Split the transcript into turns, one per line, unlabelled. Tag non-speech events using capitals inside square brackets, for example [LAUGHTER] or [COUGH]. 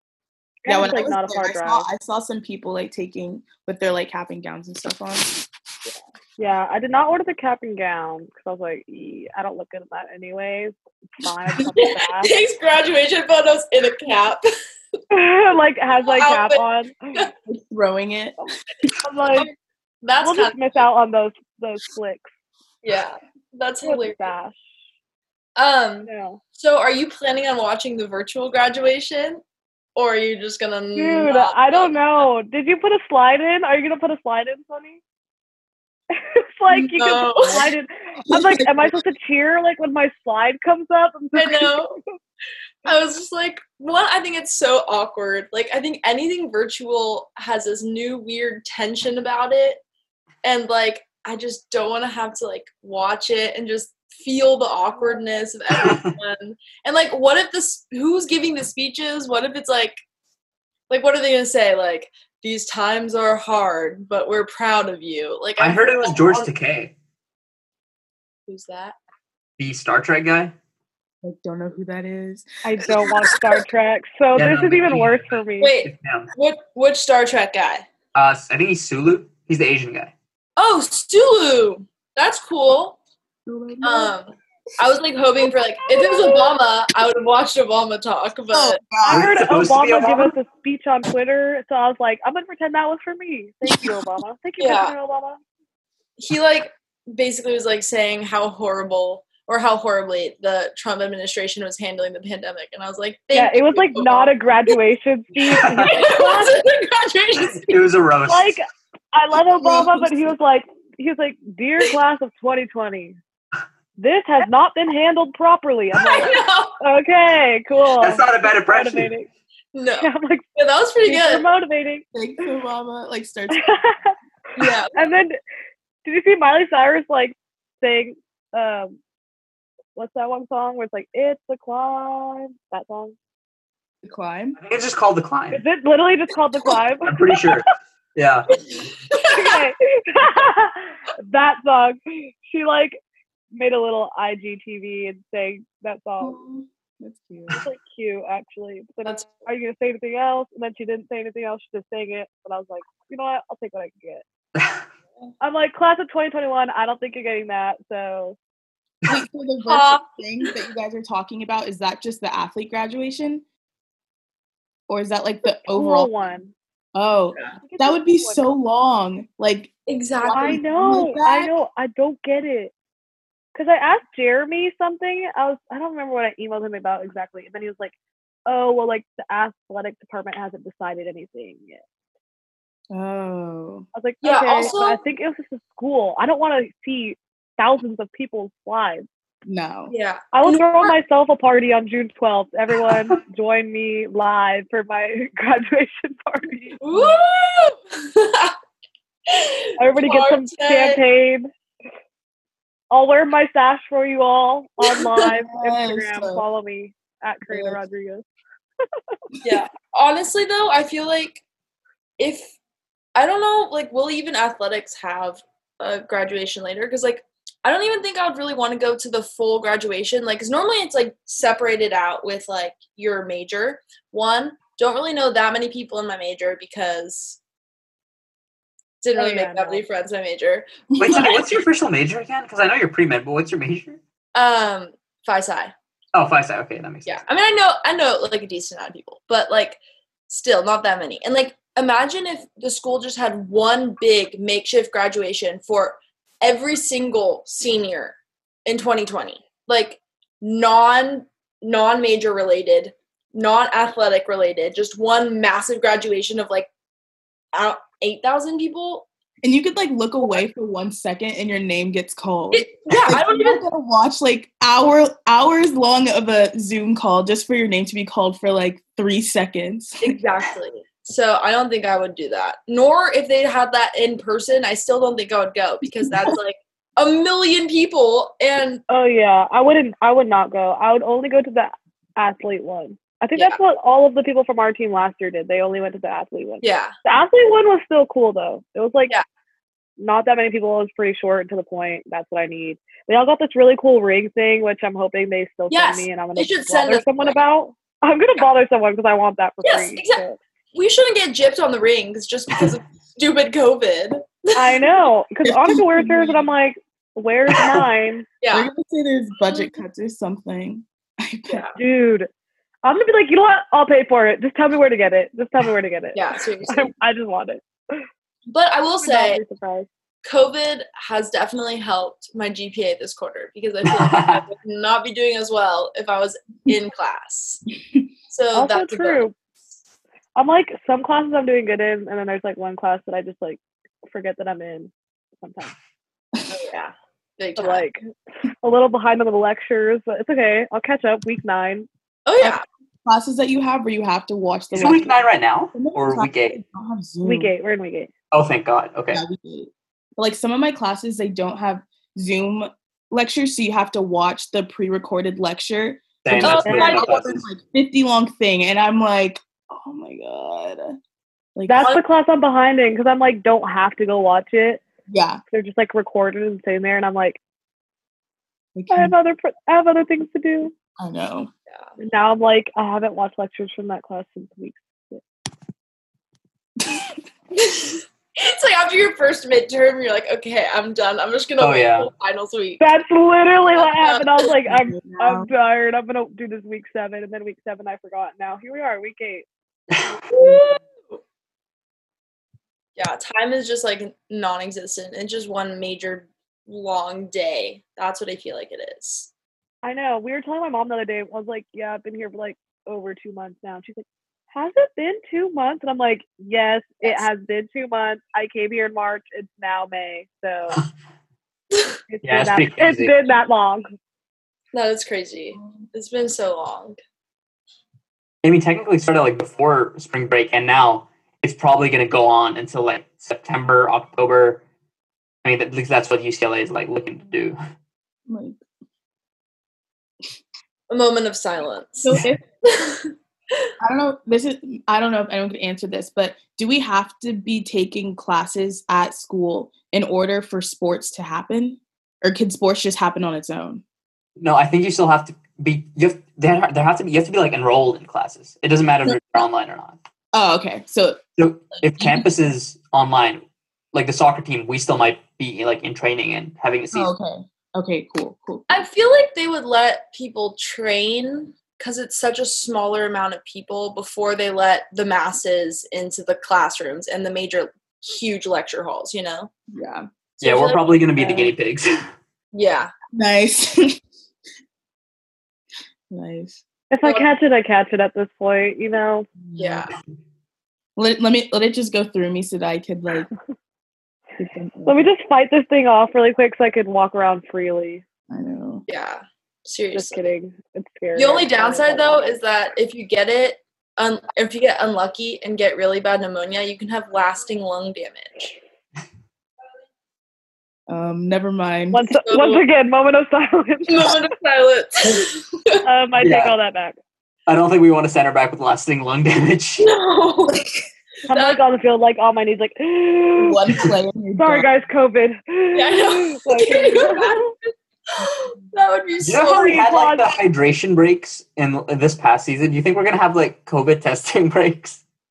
Yeah, when
it's like
I was
not a
there,
far
I
drive.
Saw, I saw some people like taking with their like cap and gowns and stuff on.
Yeah, I did not order the cap and gown because I was like, "Ee, I don't look good in that anyways. It's fine. I just have the
[LAUGHS]
sash.
Takes graduation photos in a cap. [LAUGHS]
[LAUGHS] like has like cap on.
Like, throwing it.
Oh. I'm like,
That's
we'll
kind
just miss out on those those flicks.
yeah. That's
with the
hilarious.
sash.
Um,
No,
so are you planning on watching the virtual graduation? Or are you just gonna
dude,
not-
I don't know. Did you put a slide in? Are you gonna put a slide in, Sonny? [LAUGHS] it's like you
No.
can slide it. I'm like, am I supposed to cheer like when my slide comes up? I'm so
[LAUGHS] I know. I was just like, one, I think it's so awkward. Like, I think anything virtual has this new weird tension about it. And, like, I just don't want to have to, like, watch it and just feel the awkwardness of
[LAUGHS]
everyone. and, like, what if this, who's giving the speeches? What if it's like, like, what are they going to say? Like, these times are hard, but we're proud of you. Like,
I heard it was George
Takei.
Takei,
Who's that?
the Star Trek guy.
I don't know who that is.
[LAUGHS] I don't watch Star Trek, so
Yeah,
this
no,
is
me
even
either.
worse for me.
Wait,
It's him.
what? Which Star Trek guy?
Uh, I think he's Sulu. He's the Asian guy.
Oh, Sulu. That's cool. Um, I was like hoping for like if it was Obama, I would have watched Obama talk, but
oh
I
God.
Is it
heard
supposed to be
Obama give
Obama?
us a speech on Twitter, so I was like, I'm gonna pretend that was for me. Thank you, Obama. Thank you,
Yeah.
President Obama.
he like basically was like saying how horrible or how horribly the Trump administration was handling the pandemic, and I was like,
Yeah,
Thank
it was like not
[LAUGHS]
a graduation speech.
it wasn't a graduation.
It was a roast.
like I love Obama,
Gross.
but he was like he was like, Dear class of twenty twenty, this has not been handled properly. I'm like,
I
Okay, cool.
That's not a bad impression.
motivating. [LAUGHS]
know. No,
Yeah, I'm like
yeah, that was pretty
these are
good.
motivating.
Thanks, Obama. [LAUGHS] Like starts.
Yeah,
and then did you see Miley Cyrus like saying um what's that one song where it's like it's the climb that song?
to climb.
I think it's just called the
Is
climb.
it literally just called the climb?
[LAUGHS]
[LAUGHS]
I'm pretty sure. Yeah. [LAUGHS]
okay. [LAUGHS] that song. She like made a little IGTV and sang that song.
That's cute.
It's like cute actually. But then
That's-
are you gonna say anything else? And then she didn't say anything else, she just sang it. But I was like, you know what? I'll take what I can get. I'm like, class of twenty twenty one, I don't think you're getting that, so
Wait, so
[LAUGHS]
the virtual
Uh,
thing that you guys are talking about is that just the athlete graduation, or is that like the overall?
cool one.
Oh,
I think it's
that
a
would be
cool one.
so long. Like
exactly.
I
like
know,
that?
I know, I don't get it. Cause I asked Jeremy something. I was I don't remember what I emailed him about exactly, and then he was like, "Oh well, like the athletic department hasn't decided anything yet."
oh,
I was like,
Yeah,
"Okay,
also-
but I think it was just a school. I don't want to see thousands of people's slides.
no.
Yeah,
I will
You
throw
know-
myself a party on June twelfth. Everyone, join me live for my [LAUGHS] graduation party.
woo!
Everybody get some
Partey.
champagne. I'll wear my sash for you all on live Instagram.
Yes.
Follow me at Karina
Yes.
Rodriguez.
yeah honestly though i feel like if i don't know like will even athletics have a graduation later because like i don't even think i would really want to go to the full graduation like because normally it's like separated out with like your major one don't really know that many people in my major because didn't
Oh,
really
yeah,
make that
no.
many friends in my major
Wait, Sydney, what's your official major again? Because I know you're pre med, but what's your major?
um phi sci
Oh, phi sci. Okay, that makes
Yeah,
sense.
I mean, I know, I know, like a decent amount of people, but like, still not that many. And like, imagine if the school just had one big makeshift graduation for every single senior in 2020, like non non major related, non athletic related, just one massive graduation of like eight thousand people.
And you could like look away for one second, and your name gets called.
It, yeah, I
Like,
don't
you're
even.
not gonna watch like hour hours long of a Zoom call just for your name to be called for like three seconds.
Exactly. So I don't think I would do that. Nor if they had that in person, I still don't think I would go because
[LAUGHS]
that's like a million people and
Oh yeah, I wouldn't. I would not go. I would only go to the athlete one. I think that's what all of the people from our team last year did. They only went to the athlete one.
yeah.
The athlete one was still cool though. It was like
Yeah.
not that many people. It was pretty short and to the point. That's what I need. They all got this really cool ring thing, which I'm hoping they still
Yes,
send me, and I'm
they
gonna
should send
bother
us
someone
the ring.
about. I'm gonna bother someone because I want that for
Yes,
free.
exact-
so.
We shouldn't get gypped on the rings just
[LAUGHS]
because of stupid COVID.
I know
[LAUGHS]
because
There's
Annika wears
something
hers, and I'm like, where's mine,
They're
Yeah.
gonna say there's budget cuts or something. [LAUGHS] I bet.
dude? I'm gonna be like, you know what? I'll pay for it. Just tell me where to get it. Just tell me where to get it.
Yeah, seriously.
[LAUGHS] I, I just want it.
But I will
Would not
say
be surprised.
COVID has definitely helped my GPA this quarter because I feel like
[LAUGHS]
I would not be doing as well if I was in
[LAUGHS]
class. So
also
that's a
true.
bonus.
I'm like some classes I'm doing good in, and then there's like one class that I just like forget that I'm in sometimes. Yeah.
Oh, Big
I'm,
time.
like [LAUGHS] a little behind on the lectures, but it's okay. I'll catch up week nine.
oh yeah.
Classes that you have where you have to watch the
Is it week nine right now or week eight?
Mm.
Week eight. We're in week eight.
Oh, thank God. Okay.
Yeah, week eight. But, like some of my classes, they don't have Zoom lectures, so you have to watch the pre-recorded lecture.
Same.
Oh,
That's
yeah.
weird. No
Like
classes.
50 long thing, and I'm like, oh my god. Like
That's
what-
the class I'm behind in because I'm like, don't have to go watch it.
yeah.
They're just like recorded and sitting there, and I'm like,
Like,
I have other pr- I have other things to do.
I know.
And now I'm like, I haven't watched lectures from that class since week.
it's like after your first midterm, you're like, okay, I'm done. I'm just gonna
Oh,
wait
yeah.
till finals week.
That's literally what happened. I was like, I'm I'm tired. I'm gonna do this week seven, and then week seven I forgot. Now here we are, week eight.
Woo! yeah, time is just like non-existent. It's just one major long day. That's what I feel like it is.
I know. We were telling my mom the other day. I was like, yeah, I've been here for like over two months now. And she's like, has it been two months? And I'm like, yes,
Yes.
it has been two months. I came here in March. It's now May.
[LAUGHS]
So it's,
Yeah, it's
been, that,
been
it's
crazy.
been that long.
That is crazy. It's been so long.
Amy technically started like before spring break, and now it's probably going to go on until like September, October. I mean, at least that's what UCLA is like looking to do.
Like,
A moment of silence.
[LAUGHS]
so if I don't know, this is I don't know if anyone could answer this, but do we have to be taking classes at school in order for sports to happen? Or can sports just happen on its own?
No, I think you still have to be. You have there. There have to be. You have to be like enrolled in classes. It doesn't matter if you're online or not.
Oh, okay. So
So if campus is online, like the soccer team, we still might be like in training and having a season.
oh, okay. Okay, cool, cool.
[LAUGHS] I feel like they would let people train because it's such a smaller amount of people before they let the masses into the classrooms and the major huge lecture halls, you know?
Yeah.
So I
yeah,
feel
we're
like-
probably going to be the
Yeah.
guinea pigs. [LAUGHS]
yeah.
Nice. [LAUGHS] nice.
If I
Well-
catch it, I catch it at this point, you know?
Yeah.
Let, let me let it just go through me so that I could
[LAUGHS]
like get them
Let me
Mm-hmm.
out.
just fight this thing off really quick so I can walk around freely.
I know.
Yeah.
Just
Seriously.
kidding. It's scary.
The only
I'm sorry,
downside
but-
though is that if you get it un- if you get unlucky and get really bad pneumonia, you can have lasting lung damage.
Um never mind.
once, once again, moment of silence.
[LAUGHS] Moment of silence.
um, I take
Yeah.
all that back.
I don't think we want to send her back with lasting lung damage.
[LAUGHS] no.
I'm like on the field, like on my knees, like, [GASPS]
[LAUGHS]
[LAUGHS]
One player. you're
sorry
done.
guys,
[LAUGHS]
COVID.
I know.
Like-
Can you imagine? [LAUGHS] that would be
[LAUGHS]
You know how [LAUGHS]
so
we had like the
Pause.
hydration breaks in, in this past season? Do you think we're gonna have like COVID [LAUGHS] testing breaks?